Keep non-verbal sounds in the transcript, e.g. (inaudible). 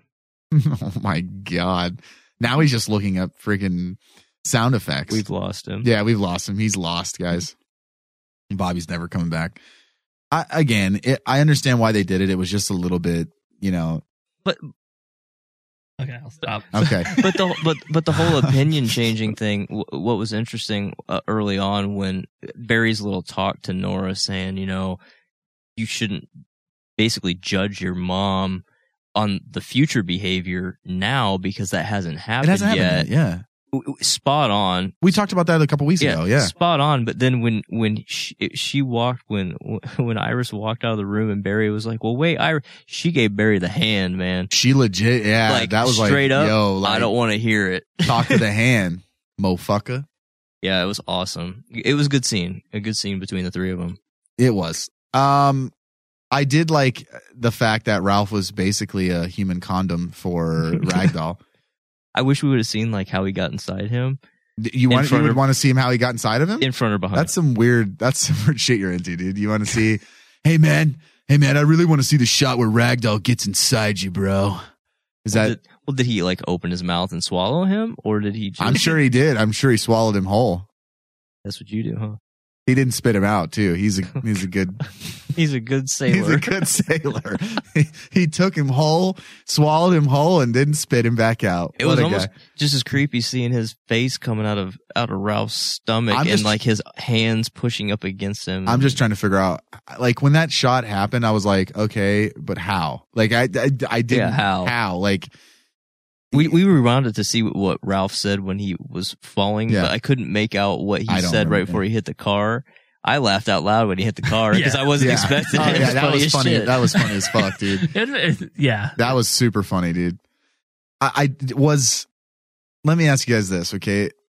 (laughs) oh my god! Now he's just looking up freaking sound effects. We've lost him. Yeah, we've lost him. He's lost, guys. Bobby's never coming back. I, again, it, I understand why they did it. It was just a little bit, you know. But Okay, I'll stop. (laughs) Okay. (laughs) but the but but (laughs) the whole opinion changing thing. wh- What was interesting uh, early on when Barry's little talk to Nora saying, you know, you shouldn't basically judge your mom on the future behavior now because that hasn't it happened. hasn't happened yet. yet. Yeah, W- w- Spot on. we talked about that a couple weeks ago. Yeah, spot on. But then when when she, she walked when (laughs) when Iris walked out of the room and Barry was like, "Well, wait, Iris." She gave Barry the hand, man. She legit, yeah. Like, that was like, straight up, Yo, I don't (laughs) want to hear it. talk to the hand, mofucker. Yeah, it was awesome. It was a good scene. A good scene between the three of them. It was. Um, I did like the fact that Ralph was basically a human condom (laughs) for Ragdoll. I wish we would have seen like how he got inside him. You In want you front would of- want to see him how he got inside of him in front or behind. That's some weird. That's (laughs) some weird shit you're into, dude. You want to see? hey man, hey man, I really want to see the shot where Ragdoll gets inside you, bro. Is that? Well, did, well, did he like open his mouth and swallow him, or did he? Just, I'm sure he did. I'm sure he swallowed him whole. (laughs) That's what you do, huh? He didn't spit him out too. He's a (laughs) he's a good he's a good sailor. he's a good sailor. (laughs) he, he took him whole, swallowed him whole, and didn't spit him back out. It was What a almost guy. just as creepy seeing his face coming out of out of Ralph's stomach I'm and just- like his hands pushing up against him. I'm just trying to figure out, like, when that shot happened, I was like, okay, but how? Like, I, I, I didn't. Yeah, how? How? Like, we we rewound it to see what, what Ralph said when he was falling, Yeah. but I couldn't make out what he I don't said right remember. before he hit the car. I laughed out loud when he hit (laughs) the car because I wasn't Yeah. expecting Oh, it. It (laughs) yeah, that funny was as funny. shit. That was funny as fuck, dude. yeah, that was super funny, dude. I, I was. Let me ask you guys this, okay?